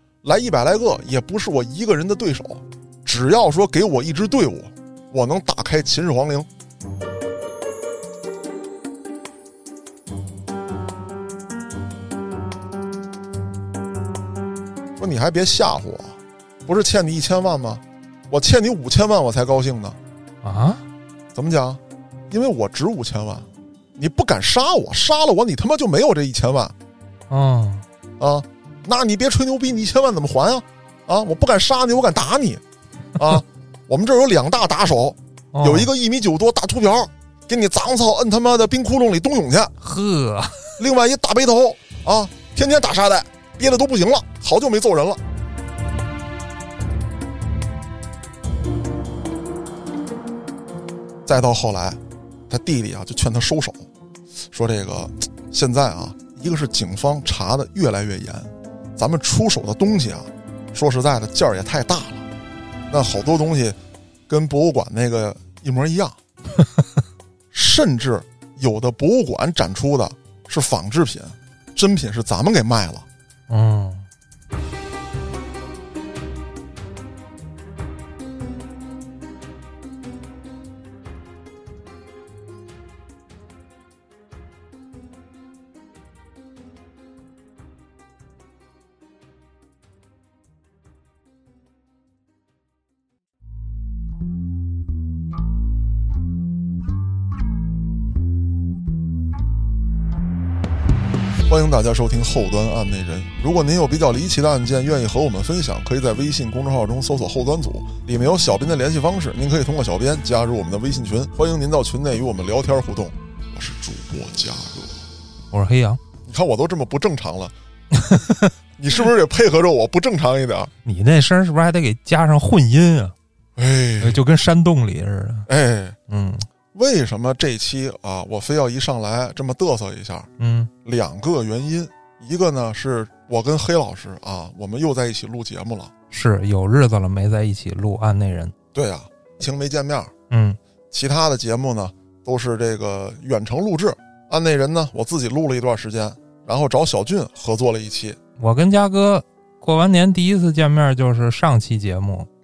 来一百来个，也不是我一个人的对手。只要说给我一支队伍，我能打开秦始皇陵。说你还别吓唬我，不是欠你一千万吗？我欠你五千万，我才高兴呢。啊，怎么讲？因为我值五千万，你不敢杀我，杀了我你他妈就没有这一千万嗯，啊！那你别吹牛逼，你一千万怎么还啊？啊，我不敢杀你，我敢打你啊！我们这儿有两大打手，哦有一个一米九多大秃瓢，给你脏操摁他妈的冰窟窿里冬泳去；呵，另外一大背头啊，天天打沙袋，憋的都不行了，好久没揍人了。再到后来，他弟弟啊就劝他收手，说这个现在啊，一个是警方查的越来越严，咱们出手的东西啊，说实在的件儿也太大了，那好多东西跟博物馆那个一模一样，甚至有的博物馆展出的是仿制品，真品是咱们给卖了。嗯，欢迎大家收听后端案内人。如果您有比较离奇的案件，愿意和我们分享，可以在微信公众号中搜索“后端组”，里面有小编的联系方式，您可以通过小编加入我们的微信群。欢迎您到群内与我们聊天互动。我是主播嘉乐，我是黑羊，你看我都这么不正常了， 你是不是得配合着我不正常一点儿？你那声儿是不是还得给加上混音啊？哎就跟山洞里似的。哎，嗯为什么这期啊我非要一上来这么嘚瑟一下？嗯两个原因，一个呢是我跟黑老师啊，我们又在一起录节目了。，是有日子了没在一起录案内人。对啊，疫情没见面儿，嗯其他的节目呢都是这个远程录制。案内人呢，我自己录了一段时间，然后找小俊合作了一期。我跟嘉哥过完年第一次见面就是上期节目